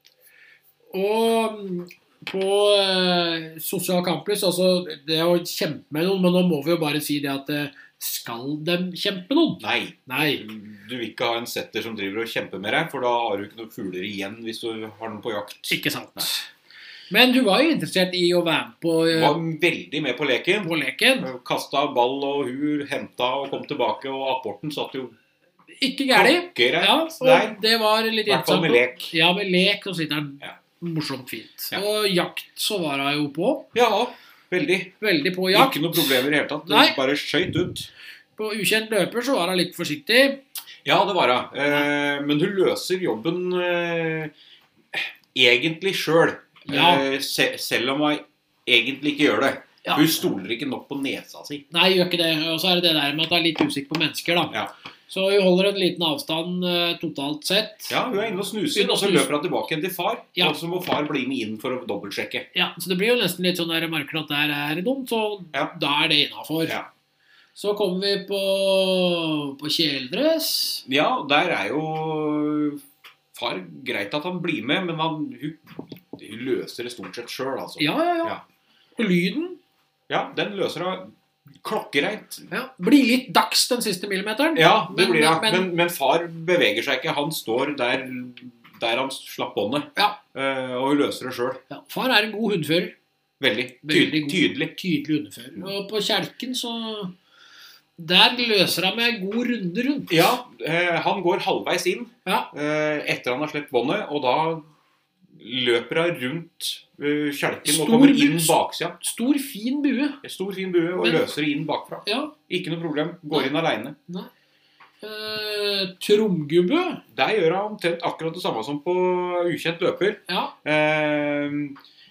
Og mm, på eh, sosial campus, altså det å kjempe med noen, men nå må vi jo bare si det at eh, skal dem kjempe med noen? Nei. Nei. Du vil ikke ha en setter som driver og kjemper med deg, for da har du ikke noen fugler igjen hvis du har den på jakt. Ikke sant. Men hun var jo interessert i å være med på, eh, Var veldig med på leken. på leken. Kasta ball og hun henta og kom tilbake, og apporten satt jo Ikke gæli. Ja, klokkereint der. og det var litt I hvert interessant. fall med lek. Ja, med lek, og så sitter han Ja. morsomt fint. Ja. Og jakt så var hun jo på. Ja, veldig. Veldig på jakt. Ikke noe problemer i det hele tatt. Nei. Du bare skøyt ut. På ukjent løper så var hun litt forsiktig. Ja, det var hun. Eh, men hun løser jobben eh, egentlig sjøl. Ja. Eh, se, selv om hun egentlig ikke gjør det. Ja. Hun stoler ikke nok på nesa si. Nei, gjør ikke det. Og så er det det der med at hun er litt usikker på mennesker, da. Ja. Så hun holder en liten avstand eh, totalt sett. Ja, hun er inne og snuser, Inne og og så snuser. løper hun tilbake igjen til far. Ja. Og så må far bli med inn for å dobbeltsjekke. Ja, Så det blir jo nesten litt sånn der jeg merker at der er det dumt, så Ja. da er det innafor. Ja. Så kommer vi på, på kjeledress. Ja, og der er jo far greit at han blir med, men han, hun, hun løser det stort sett sjøl, altså. Ja, ja, ja. Ja. Og lyden. Ja, den løser hun klokkereint. Ja. Blir litt dags den siste millimeteren. Ja, det Men- blir det. men- Men, men far beveger seg ikke. Han står der, der han slapp båndet. Ja. Eh, og hun løser det sjøl. Ja, far er en god hundfører. Veldig Veldig tydelig. god. tydelig. Tydelig hundefører. Og på kjelken så Der løser han med en god runde rundt. Ja, eh, han går halvveis inn Ja. eh, etter han har sluppet båndet, og da løper hun rundt eh, kjelken Stor og kommer inn bus. baksida. Stor, fin bue. En Stor, fin bue, og Men- løser det inn bakfra. Ja. Ikke noe problem. Går inn aleine. Eh, Tromgubbe. Der gjør hun omtrent akkurat det samme som på ukjent løper. Ja. Eh,